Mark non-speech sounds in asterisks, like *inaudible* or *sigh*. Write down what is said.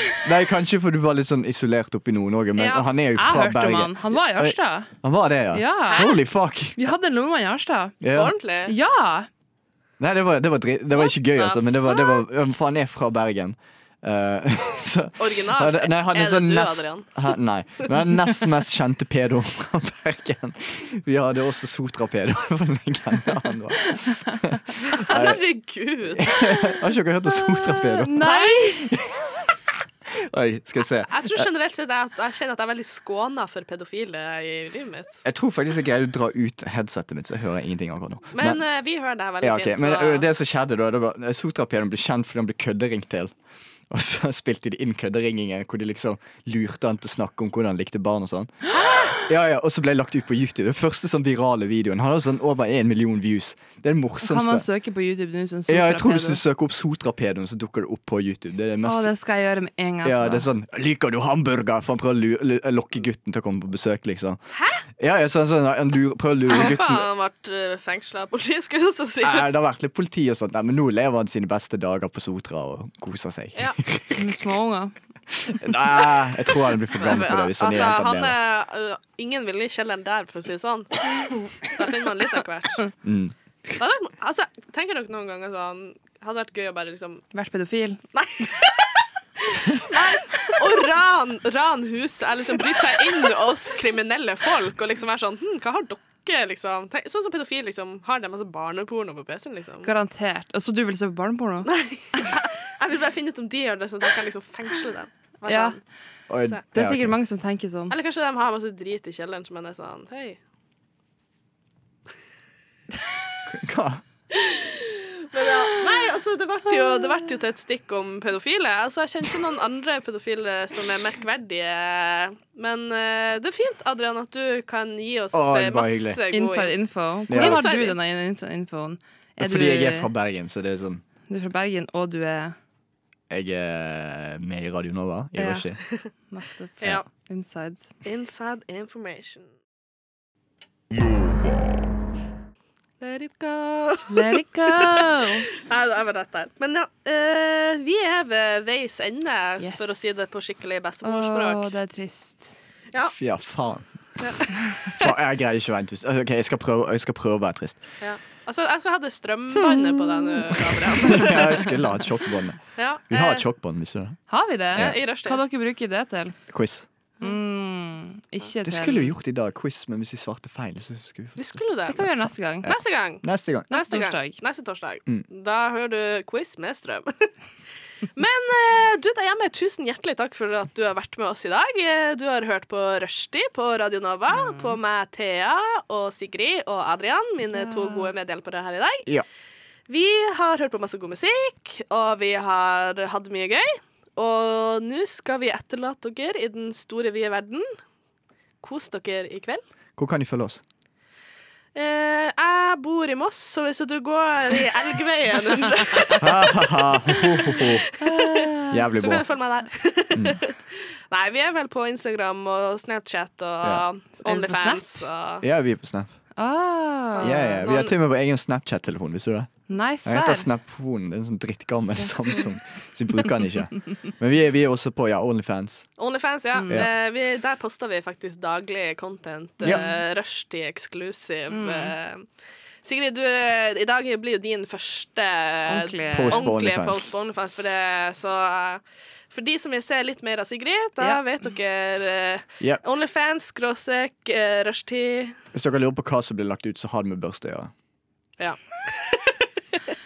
Nei, kanskje for du var litt sånn isolert oppe i Nord-Norge, men Ja, han er jo Jeg fra hørte om han. Bergen. Han var i Ørsta. Han var det, ja? Ja. Holy fuck! Vi hadde en lommemann i Ørsta. *laughs* Ja. Ordentlig. Ja! Nei, det var, det var, dri- det var ikke gøy, altså, men det var, det var ja, For han er fra Bergen. Eh, *laughs* så, Original. Ja, det- nei, han er, Ah, Er det sånn du, nest, Adrian? *laughs* Hæ? nei, men han er nest mest kjente pedo fra Bergen. Vi hadde også Sotra-pedo. *laughs* for en legende han var. *laughs* Herregud. Har ikke dere hørt om Sotra-pedo? Nei! Oi, skal jeg se. Jeg tror generelt sett at jeg kjenner at jeg er veldig skåna for pedofile i livet mitt. Jeg tror faktisk jeg greide å dra ut headsetet mitt, så jeg hører ingenting akkurat nå. Men eh, vi hører deg veldig ja, ok, fint. men så- ø, det som skjedde da, det var eh, Sotrapedoen ble kjent fordi han ble kødderingt til. Og så *laughs* spilte de inn kødderinginger hvor de liksom lurte han til å snakke om hvordan han likte barn. Og sånn Ja, ja, og så ble det lagt ut på YouTube. Den første sånn virale videoen. Han hadde sånn over én million views. Det er den Kan man morsomste. søke på YouTube nå som Ja, jeg tror hvis du sotrapedo? søker opp Sotrapedoen, så dukker det opp på YouTube. Det er det Å, mest det skal jeg gjøre med en gang. ja, etterpå. det er sånn 'Liker du hamburger?' For han prøver å lure, lu- lokke gutten til å komme på besøk, liksom. Hæ? Ja, ja, sånn, sånn, han lurer, prøver å lure Håper gutten han ble fengsla av politiet, skulle jeg *laughs* også si. Nei, det har vært litt politi og sånt, Nei, men nå lever han sine beste dager på Sotra og koser seg. Ja. Med småunger. Nei, jeg tror han blir for gammel for det hvis han er Altså, helt han alene. er ø, Ingen ville i kjelleren der, for å si det sånn. Da finner man litt av hvert. Mm. Det hadde vært- Altså, tenker dere noen ganger sånn Hadde vært gøy å bare liksom Vært pedofil. Å ran, ran huset, eller liksom bryte seg inn hos kriminelle folk og liksom være sånn Hm, hva har dere, liksom? Tenk, sånn som pedofile, liksom. Har de masse barneporno på PC-en, liksom? Garantert. Og så du vil se på barneporno? Jeg vil bare finne ut om de gjør det, sånn at jeg kan liksom fengsle dem. Bare Ja. sånn. Oi, Det er ja, Det er ok. sikkert mange som tenker sånn. Eller kanskje de har masse drit i kjelleren som er sånn Hei. Hva? Nei, altså, det ble jo, det ble jo til et stikk om pedofile. Altså, jeg kjenner ikke noen andre pedofile som er merkverdige. Men eh, det er fint, Adrian, at du kan gi oss Å, eh, det var hyggelig. masse god Inside info. Hvor Ja. har du Inside- denne inside infoen? Er Fordi du, jeg er fra Bergen, så det er sånn du er fra Bergen, og du er Jeg er med i Radio Nova i Ja. Rushdie. nettopp Ja. inside. Inside information. Let it go. Let it *laughs* go! Nei, det var rett der. Men ja, eh, vi er ved veis ende, Yes. for å si det på skikkelig bestemorspråk. Å, det er trist. Ja, faen. *laughs* faen. Jeg greier ikke å være entusiastisk. Ok, jeg skal, prøve, jeg skal prøve å være *laughs* trist. Ja. Altså, jeg skulle hatt det strømbåndet på deg nå, *laughs* Adrian. Ja, Jeg skulle ha et sjokkbånd. Ja, Vi har eh, et sjokkbånd, visste du det? Har vi det? Ja, i rushtid. Hva dere bruker det til? Quiz. Mm, ikke til Det skulle vi gjort i dag, quiz, men hvis vi svarte feil, så skulle vi Vi skulle det. Det kan vi gjøre neste gang. Neste gang. Neste gang. Neste gang. torsdag. Neste torsdag. Da hører du quiz med strøm. *laughs* Men eh, du der hjemme, tusen hjertelig takk for at du har vært med oss i dag. Eh, Du har hørt på Rushdie på Radio Nova, på meg Thea og Sigrid og Adrian, mine to gode medhjelpere her i dag. Ja. Vi har hørt på masse god musikk, og vi har hatt mye gøy. Og nå skal vi etterlate dere i den store, vide verden. Kos dere i kveld. Hvor kan de følge oss? Eh, jeg bor i Moss, så hvis du går i *laughs* Elgveien Ah, *laughs* Jævlig Så bra. kan du følge meg der. Mm. *laughs* Nei, vi er vel på Instagram og Snapchat og Onlyfans. Og... Ja, vi er på Snap. Ah, Ja, ja. Vi har til og med vår egen Snapchat-telefon. Visste du det? Nei, Den heter serr. Snapfonen. Det er en sånn drittgammel Samsung, så vi bruker den ikke. Men vi er, vi er også på ja, Onlyfans. Onlyfans, ja. Mm. Ja. Eh, vi, der poster vi faktisk daglig content. Ja. Eh, Rushdie exclusive. Eh, Sigrid, du, eh, i dag blir jo din første Ordentlig. Post på ordentlige OnlyFans. post på OnlyFans. For, det, så, eh, for de som vil se litt mer av Sigrid, da Ja. vet dere eh, Ja. Onlyfans, skråstrek, eh, rushtid. *laughs* Hvis dere lurer på hva som blir lagt ut, så har det med børste å gjøre. Ja.